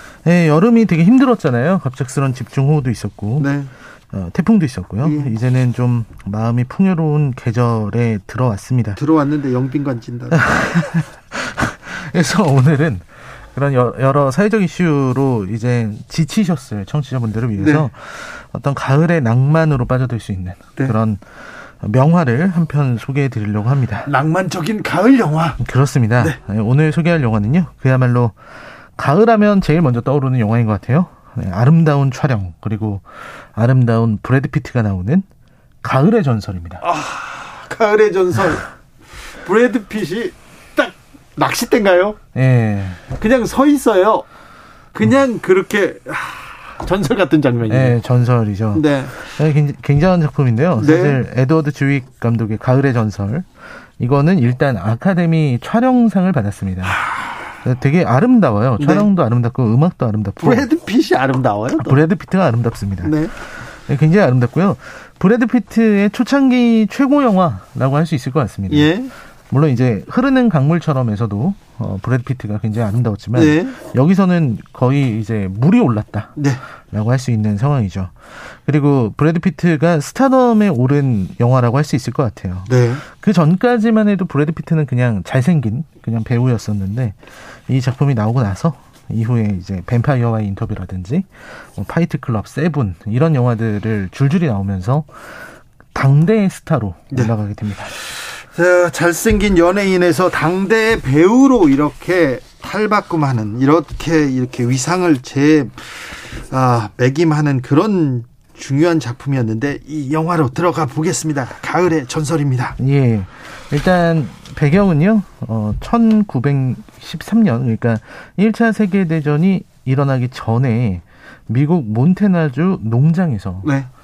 네, 여름이 되게 힘들었잖아요. 갑작스런 집중호우도 있었고 네. 어, 태풍도 있었고요. 예. 이제는 좀 마음이 풍요로운 계절에 들어왔습니다. 들어왔는데 영빈관 진다. 그래서 오늘은 그런 여- 여러 사회적 이슈로 이제 지치셨어요. 청취자분들을 위해서 네. 어떤 가을의 낭만으로 빠져들 수 있는 네. 그런 명화를 한 편 소개해 드리려고 합니다. 낭만적인 가을 영화. 그렇습니다. 네, 오늘 소개할 영화는요. 그야말로 가을하면 제일 먼저 떠오르는 영화인 것 같아요. 네, 아름다운 촬영 그리고 아름다운 브래드 피트가 나오는 가을의 전설입니다. 아, 가을의 전설. 브래드 핏이 딱 낚싯대인가요? 예, 그냥 서 있어요. 그냥 그렇게 하, 전설 같은 장면이에요. 예, 전설이죠. 네. 네, 굉- 굉장한 작품인데요. 네. 사실 에드워드 주윅 감독의 가을의 전설 이거는 일단 아카데미 촬영상을 받았습니다. 예, 되게 아름다워요. 네. 촬영도 아름답고 음악도 아름답고 브래드 핏이 아름다워요. 또. 브래드 피트가 아름답습니다. 네. 네, 굉장히 아름답고요. 브래드 피트의 초창기 최고 영화라고 할 수 있을 것 같습니다. 예. 물론 이제 흐르는 강물처럼에서도 어, 브래드 피트가 굉장히 아름다웠지만 예, 네. 여기서는 거의 이제 물이 올랐다. 네. 라고 할 수 있는 상황이죠. 그리고 브래드 피트가 스타덤에 오른 영화라고 할 수 있을 것 같아요. 네. 그 전까지만 해도 브래드 피트는 그냥 잘생긴 그냥 배우였었는데 이 작품이 나오고 나서 이후에 이제 뱀파이어와의 인터뷰라든지 뭐 파이트 클럽 세븐 이런 영화들을 줄줄이 나오면서 당대의 스타로 네. 올라가게 됩니다. 자, 잘생긴 연예인에서 당대 배우로 이렇게 탈바꿈하는 이렇게 이렇게 위상을 재 아, 매김하는 그런 중요한 작품이었는데 이 영화로 들어가 보겠습니다. 가을의 전설입니다. 예. 일단 배경은요. 어 1913년 그러니까 1차 세계 대전이 일어나기 전에 미국 몬테나주 농장에서 네.